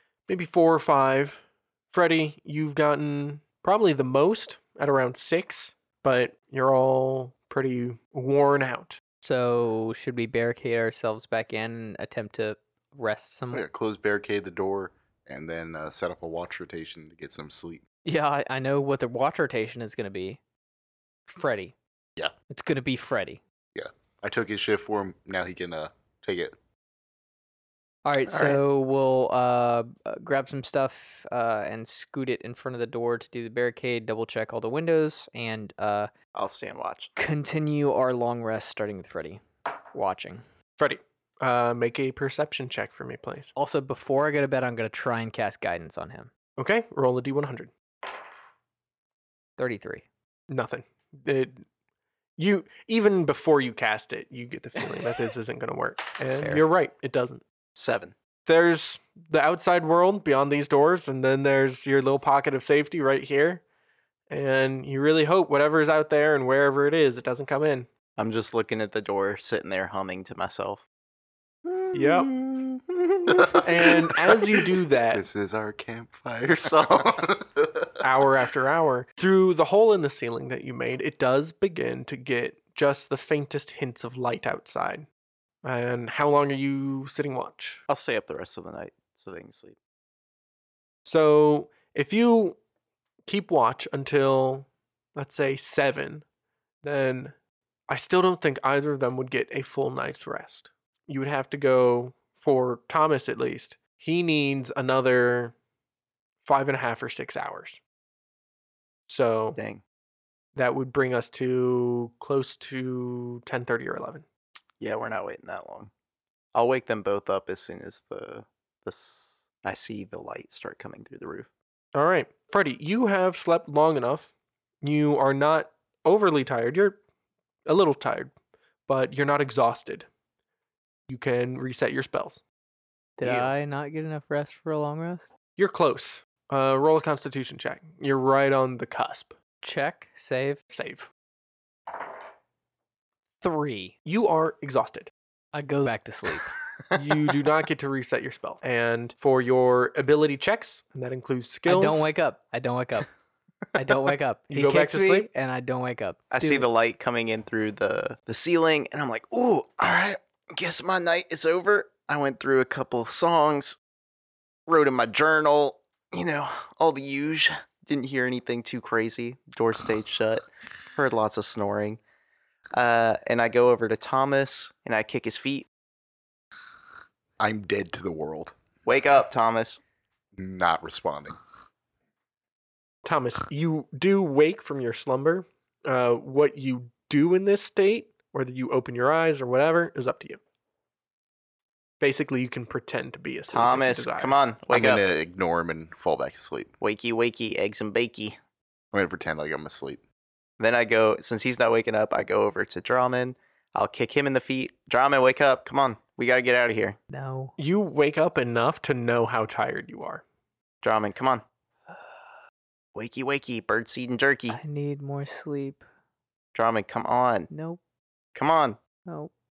maybe four or five. Freddie, you've gotten probably the most at around six, but you're all pretty worn out. So, should we barricade ourselves back in and attempt to rest I'm some? gonna close, barricade the door, and then uh, set up a watch rotation to get some sleep. Yeah, I, I know what the watch rotation is going to be. Freddy. Yeah. It's going to be Freddy. I took his shift for him. Now he can uh, take it. All right, All right. so we'll uh, uh, grab some stuff uh, and scoot it in front of the door to do the barricade, double check all the windows, and uh, I'll stand watch. continue our long rest starting with Freddy watching. Freddie, uh, make a perception check for me, please. Also, before I go to bed, I'm going to try and cast guidance on him. Okay, roll a d100. 33. Nothing. It, you even before you cast it, you get the feeling that this isn't going to work, and Fair. you're right, it doesn't. 7. There's the outside world beyond these doors, and then there's your little pocket of safety right here. And you really hope whatever is out there and wherever it is, it doesn't come in. I'm just looking at the door, sitting there humming to myself. Mm-hmm. Yep. And as you do that, This is our campfire song. hour after hour. Through the hole in the ceiling that you made, it does begin to get just the faintest hints of light outside. And how long are you sitting watch? I'll stay up the rest of the night so they can sleep. So if you keep watch until, let's say, seven, then I still don't think either of them would get a full night's rest. You would have to go, for Thomas at least, he needs another five and a half or six hours. So Dang. that would bring us to close to 10.30 or 11. Yeah, we're not waiting that long. I'll wake them both up as soon as the this I see the light start coming through the roof. All right, Freddie, you have slept long enough. You are not overly tired. You're a little tired, but you're not exhausted. You can reset your spells. Did Yeah. I not get enough rest for a long rest? You're close. Uh, roll a Constitution check. You're right on the cusp. Check, save, Save. three. You are exhausted. I go back to sleep. You do not get to reset your spells. And for your ability checks, and that includes skills. I don't wake up. I don't wake up. I don't wake up. You he go back kicks to me, sleep? and I don't wake up. I see Dude, the light coming in through the the ceiling, and I'm like, "Ooh, all right, guess my night is over." I went through a couple of songs, wrote in my journal, you know, all the usual. Didn't hear anything too crazy. Door stayed shut. Heard lots of snoring. Uh, and I go over to Thomas and I kick his feet. I'm dead to the world. Wake up, Thomas. Not responding. Thomas, you do wake from your slumber. Uh, what you do in this state, whether you open your eyes or whatever, is up to you. Basically, you can pretend to be asleep. Thomas, come on, wake I'm up. gonna ignore him and fall back asleep. Wakey, wakey, eggs and bakey. I'm gonna pretend like I'm asleep. Then I go, since he's not waking up, I go over to Draman. I'll kick him in the feet. Draman, wake up. Come on. We got to get out of here. no. You wake up enough to know how tired you are. Draman, come on. Wakey, wakey, birdseed and jerky. I need more sleep. Draman, come on. Nope. Come on. Nope.